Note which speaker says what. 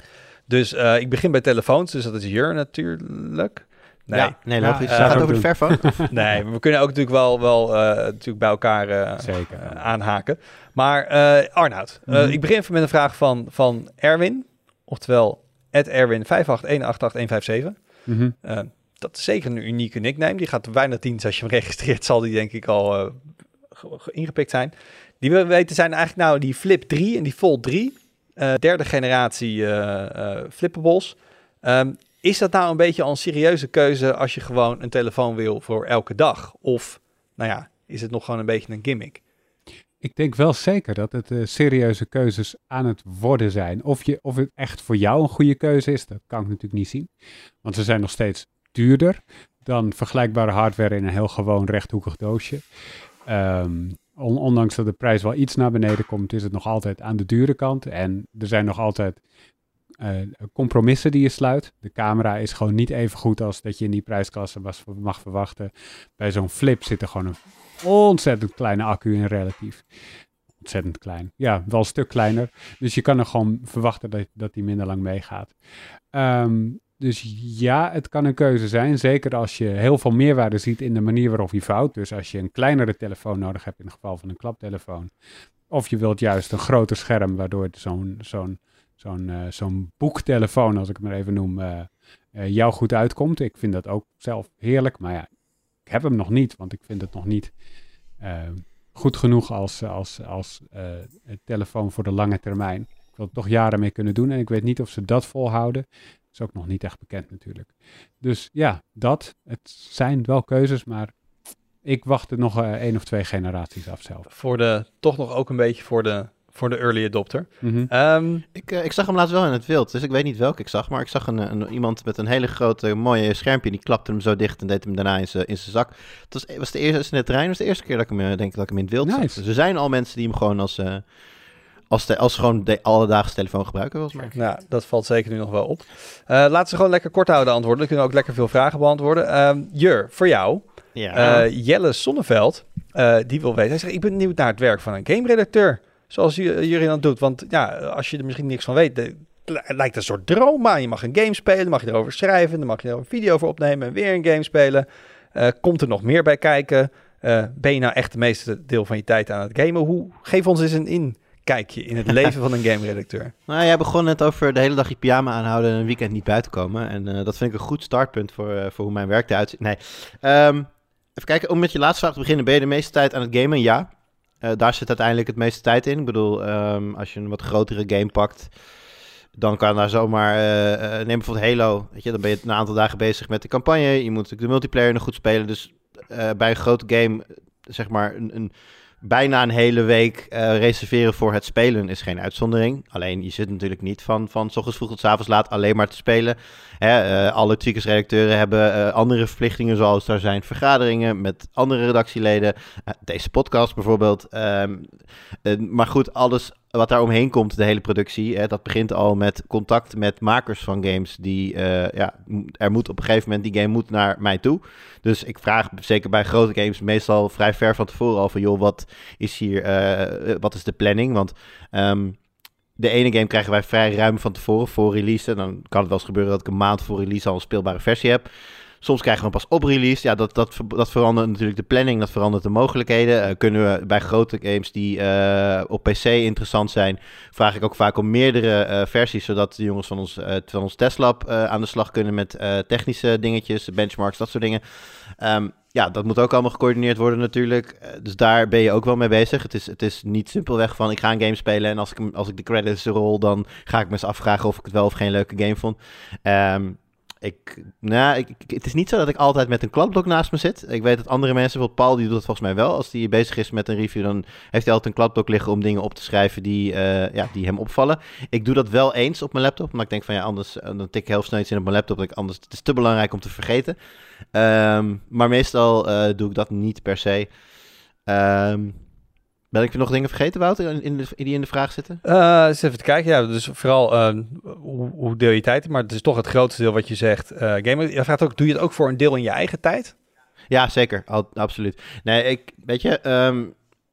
Speaker 1: Dus eh, ik begin bij telefoons, dus dat is hier natuurlijk. Nee,
Speaker 2: Ja, nee, logisch.
Speaker 1: eh,
Speaker 2: Het gaat
Speaker 3: ook
Speaker 2: over de verfoon.
Speaker 1: nee, maar we kunnen ook natuurlijk wel, wel eh, natuurlijk bij elkaar
Speaker 3: Zeker.
Speaker 1: aanhaken. Maar eh Arnoud, eh,
Speaker 3: Mhm.
Speaker 1: ik begin even met een vraag van, van Erwin. Oftewel, Erwin 581885157.
Speaker 3: Mhm.
Speaker 1: Dat is zeker een unieke nickname. Die gaat bijna tien. Als je hem registreert, zal die denk ik al eh, ge- ge- ingepikt zijn. Die we weten zijn eigenlijk nou die Flip 3 en die Fold 3. Eh, derde generatie eh flippables. Ehm, is dat nou een beetje al een serieuze keuze als je gewoon een telefoon wil voor elke dag? Of, nou ja, is het nog gewoon een beetje een gimmick?
Speaker 3: Ik denk wel zeker dat het serieuze keuzes aan het worden zijn. Of, je, of het echt voor jou een goede keuze is, dat kan ik natuurlijk niet zien. Want ze zijn nog steeds duurder dan vergelijkbare hardware in een heel gewoon rechthoekig doosje. On- ondanks dat de prijs wel iets naar beneden komt, is het nog altijd aan de dure kant. En er zijn nog altijd eh, compromissen die je sluit. De camera is gewoon niet even goed als dat je in die prijsklasse was, mag verwachten. Bij zo'n flip zit er gewoon een ontzettend kleine accu in relatief. Ontzettend klein. Ja, wel een stuk kleiner. Dus je kan er gewoon verwachten dat, dat die minder lang meegaat. Ehm, dus ja, het kan een keuze zijn. Zeker als je heel veel meerwaarde ziet in de manier waarop hij vouwt. Dus als je een kleinere telefoon nodig hebt in het geval van een klaptelefoon. Of je wilt juist een groter scherm waardoor zo'n zo'n zo'n eh, zo'n boektelefoon, als ik het maar even noem, eh, eh, jou goed uitkomt. Ik vind dat ook zelf heerlijk. Maar ja, ik heb hem nog niet, want ik vind het nog niet goed genoeg als, als, als telefoon voor de lange termijn. Ik wil toch jaren mee kunnen doen en ik weet niet of ze dat volhouden. Is ook nog niet echt bekend natuurlijk. Dus ja, dat. Het zijn wel keuzes, maar ik wacht er nog uh, één of twee generaties af zelf.
Speaker 1: Voor de, toch nog ook een beetje voor de, voor de early adopter.
Speaker 3: Mhm.
Speaker 1: Ehm,
Speaker 2: Ik, eh, ik zag hem laatst wel in het wild, dus ik weet niet welke ik zag. Maar ik zag een, een, iemand met een hele grote, mooie schermpje. Die klapte hem zo dicht en deed hem daarna in zijn in zijn zak. Het was, was de eerste, in het terrein was de eerste keer dat ik hem, eh, denk dat ik hem in het wild zag.
Speaker 3: Nice.
Speaker 2: Dus er zijn al mensen die hem gewoon als, eh, als, de, als gewoon de alledaagse telefoon gebruiken, volgens mij.
Speaker 1: nou, dat valt zeker nu nog wel op. Eh, laten ze gewoon lekker kort houden antwoorden. Dan kunnen we ook lekker veel vragen beantwoorden. Ehm, Jur, voor jou.
Speaker 2: Ja.
Speaker 1: Eh, Jelle Sonneveld, eh, die wil weten. Hij zegt, ik ben benieuwd naar het werk van een game-redacteur. Zoals jullie dat doet. Want ja, als je er misschien niks van weet, de- het lijkt een soort droom aan. Je mag een game spelen, mag je erover schrijven, dan mag je er een video voor opnemen en weer een game spelen. Komt er nog meer bij kijken? Ben je nou echt de meeste deel van je tijd aan het gamen? Hoe, geef ons eens een inkijkje in het leven van een game-redacteur.
Speaker 2: Nou, jij begon net over de hele dag je pyjama aanhouden en een weekend niet buiten komen. En eh, dat vind ik een goed startpunt voor, eh, voor hoe mijn werk eruit ziet. Nee. Ehm, even kijken, om met je laatste vraag te beginnen. Ben je de meeste tijd aan het gamen? Ja. Eh, daar zit uiteindelijk het meeste tijd in. Ik bedoel, ehm, als je een wat grotere game pakt, dan kan daar zomaar... neem bijvoorbeeld Halo. Weet je, dan ben je een aantal dagen bezig met de campagne. Je moet de multiplayer nog goed spelen. Dus bij een grote game, zeg maar, een... een bijna een hele week eh, reserveren voor het spelen is geen uitzondering. Alleen je zit natuurlijk niet van, van s ochtends vroeg tot s avonds laat alleen maar te spelen. Hè, eh, alle redacteuren hebben eh, andere verplichtingen, zoals daar zijn vergaderingen met andere redactieleden. Eh, deze podcast bijvoorbeeld. Ehm, eh, maar goed, alles wat daar omheen komt, de hele productie, hè, dat begint al met contact met makers van games. Die, ja, er moet op een gegeven moment, die game moet naar mij toe. Dus ik vraag zeker bij grote games meestal vrij ver van tevoren al van, joh, wat is hier, wat is de planning? Want ehm, de ene game krijgen wij vrij ruim van tevoren voor release. Dan kan het wel eens gebeuren dat ik een maand voor release al een speelbare versie heb. Soms krijgen we pas op release. Ja, dat, dat, dat verandert natuurlijk de planning, dat verandert de mogelijkheden. Eh, kunnen we bij grote games die eh, op PC interessant zijn, vraag ik ook vaak om meerdere eh, versies, zodat de jongens van ons, van ons testlab aan de slag kunnen met technische dingetjes, benchmarks, dat soort dingen. Ehm, ja, dat moet ook allemaal gecoördineerd worden natuurlijk. Eh, dus daar ben je ook wel mee bezig. Het is, het is niet simpelweg van ik ga een game spelen en als ik, als ik de credits rol, dan ga ik me eens afvragen of ik het wel of geen leuke game vond. Ehm, ik, nou, ik, het is niet zo dat ik altijd met een kladblok naast me zit. Ik weet dat andere mensen, bijvoorbeeld Paul, die doet dat volgens mij wel. Als hij bezig is met een review, dan heeft hij altijd een kladblok liggen om dingen op te schrijven die, eh, ja, die hem opvallen. Ik doe dat wel eens op mijn laptop, omdat ik denk van ja, anders eh, dan tik ik heel snel iets in op mijn laptop. Dat ik anders, het is te belangrijk om te vergeten. Ehm, maar meestal eh, doe ik dat niet per se. Ehm, ben ik nog dingen vergeten, Wouter, in, in de, die in de vraag zitten?
Speaker 1: Eh, eens even te kijken. Ja, dus vooral eh, hoe, hoe deel je tijd in? Maar het is toch het grootste deel wat je zegt. eh gamen. Je vraagt ook, doe je het ook voor een deel in je eigen tijd?
Speaker 2: Ja, zeker. Al, absoluut. Nee, ik, weet je, ehm,